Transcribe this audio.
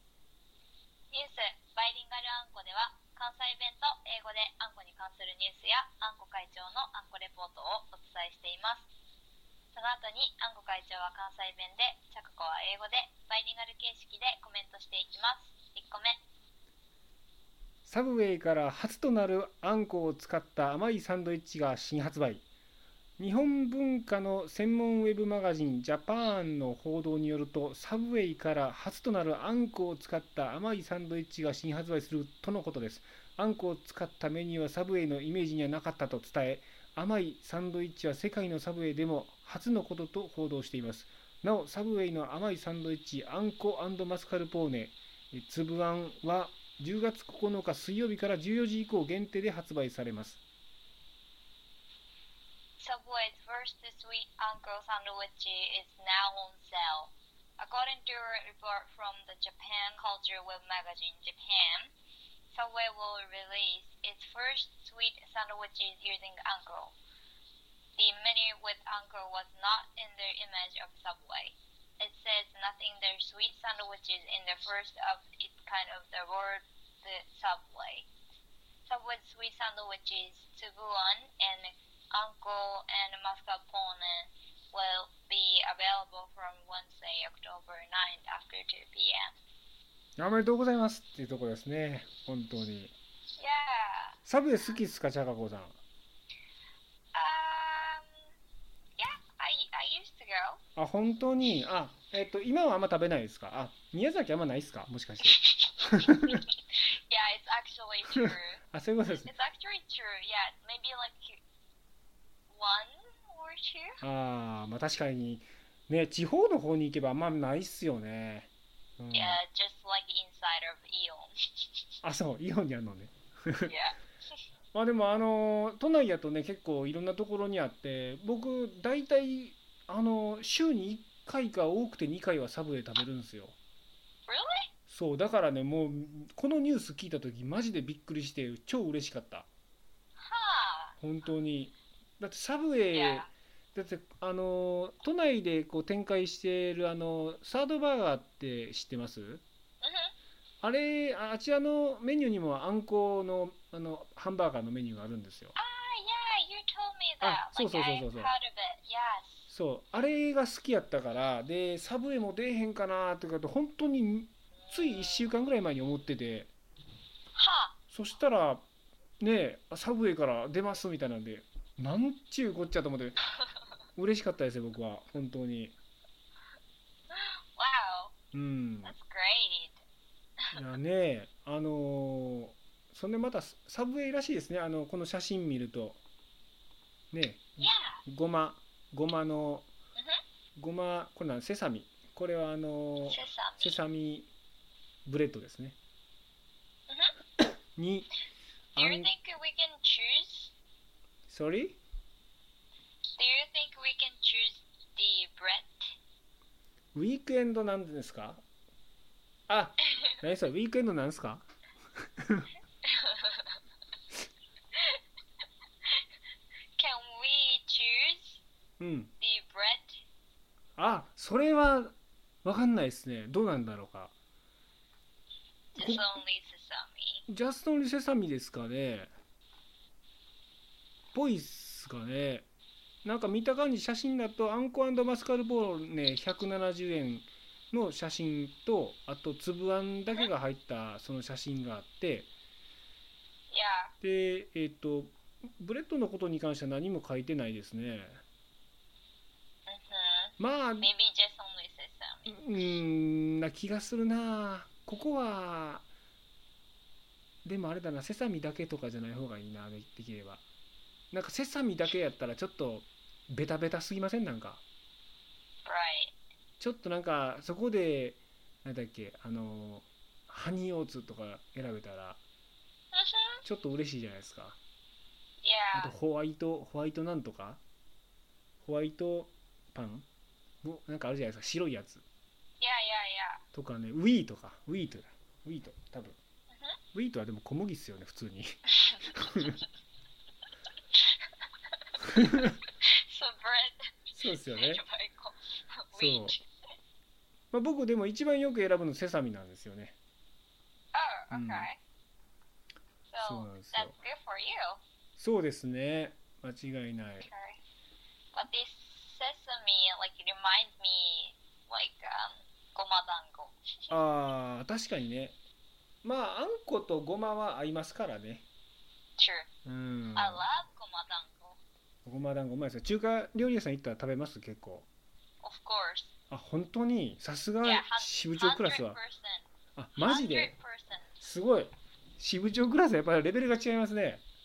ニュースバイリンガルあんこでは、関西弁と英語であんこに関するニュースや、あんこ会長のあんこレポートをお伝えしています。その後に、あんこ会長は関西弁で、ちゃくこは英語で、バイリンガル形式でコメントしていきます。1個目、サブウェイから初となるあんこを使った甘いサンドイッチが新発売。日本文化の専門ウェブマガジンジャパンの報道によると、サブウェイから初となるあんこを使った甘いサンドイッチが新発売するとのことです。あんこを使ったメニューはサブウェイのイメージにはなかったと伝え、甘いサンドイッチは世界のサブウェイでも初のことと報道しています。なお、サブウェイの甘いサンドイッチ、あんこマスカルポーネ、えつぶあんは10月9日水曜日から14時以降限定で発売されます。 Subway's first sweet uncle sandwich is now on sale. According to a report from the Japan Culture Web magazine Japan, Subway will release its first sweet sandwiches using uncle. The menu with uncle was not in their image of Subway. It says nothing their sweet sandwiches in the first of its kind of the word the Subway. Subway's sweet sandwiches, Tsubuan and Uncle and Mascarpone will be available from Wednesday, October 9th after 2 p.m. おめでとうございますっていうところですね。本当に。 Yeah. サブウェイ好きですか、チャカコさん。 Um. Yeah. I I used to go. あ、本当に。あ、えっと、今はあんま食べないですかあ、宮崎あんまないですかもしかして。 Yeah, it's actually true. あ、そういうことですね。 it's actually true. Yeah, maybe like one or two. あー、まあ確かに、ね、地方の方に行けばあんまないっすよね。うん、 Yeah, just like inside of Eon. あ、そう、イオンにあるのね。 yeah. まあでもあの都内やとね結構いろんなところにあって僕大体あの週に1回か多くて2回はサブで食べるんですよ Really? そうだからねもうこのニュース聞いた時マジでびっくりして超嬉しかった Huh. 本当にだってサブウェイ Yeah. だってあの都内でこう展開してるあのサードバーガーって知ってます Mhm. あれああちらのメニューにもあんこのあのハンバーガーのメニューがあるんですよ Ah, yeah, you told me Ah, that. so, like, so, so, I'm so, so. proud of it. Yes. そうあれが好きやったからでサブウェイも出えへんかなってかと本当につい1週 Mm. 間ぐらい前に思ってて Huh. そしたらねえサブウェイから出ますみたいなんでなんちゅうこっちゃと思って嬉しかったですよ僕は本当に Wow. うん That's great. いやねえあのーそんでまたサブウェイらしいですねあのこの写真見るとね Yeah. mm-hmm. えごまごまのうんごまこれなんセサミこれはあのー Sesame. セサミブレッドですね。に、 Do あ you ん、 think we can choose? sorry? Do you think we can choose the bread? ウィークエンドなんですかあ、何それ、ウィークエンドなんですか Can we choose うん。 the bread? あ、それは、わかんないですね。どうなんだろうか。 Just only sesame. ジャストンリセサミですかねぽいっすかねなんか見た感じ写真だとアンコマスカルボーネ170円の写真とあと粒あんだけが入ったその写真があって Yeah. でえっ、とブレッドのことに関しては何も書いてないですね Mhm. まあ Maybe just only sesame. うーんな気がするなここはでもあれだなセサミだけとかじゃない方がいいなでできればなんかセサミだけやったらちょっとベタベタすぎませんなんか Right. ちょっとなんかそこで何だっけあのハニーオーツとか選べたら Mhm. ちょっと嬉しいじゃないですかあと Yeah. ホワイトホワイトなんとかホワイトパンもなんかあるじゃないですか白いやつ Yeah, yeah, yeah. とかね、ウィーとか、ウィートだ。ウィート、多分。ウィートはでも小麦っすよね、普通 に。 So bread. そうですよ made ね。Eh? by co- そう wheat.。まあ、僕でも一番よく選ぶのセサミなんですよね Oh, Mm. okay. そう So なんですよ that's good for you. そうですね間違いない Okay. But this sesame, like, it reminds me, like, um, gomadango. Oh. あー確かにねまああんことごまは合いますからね True. うん I love gomadango. ごま団子うまいですよ中華料理屋さん行ったら食べます結構 Of course. あ本当にさすが Yeah, 支部長クラスは percent あマジで ?100%. すごい支部長クラスはやっぱりレベルが違いますね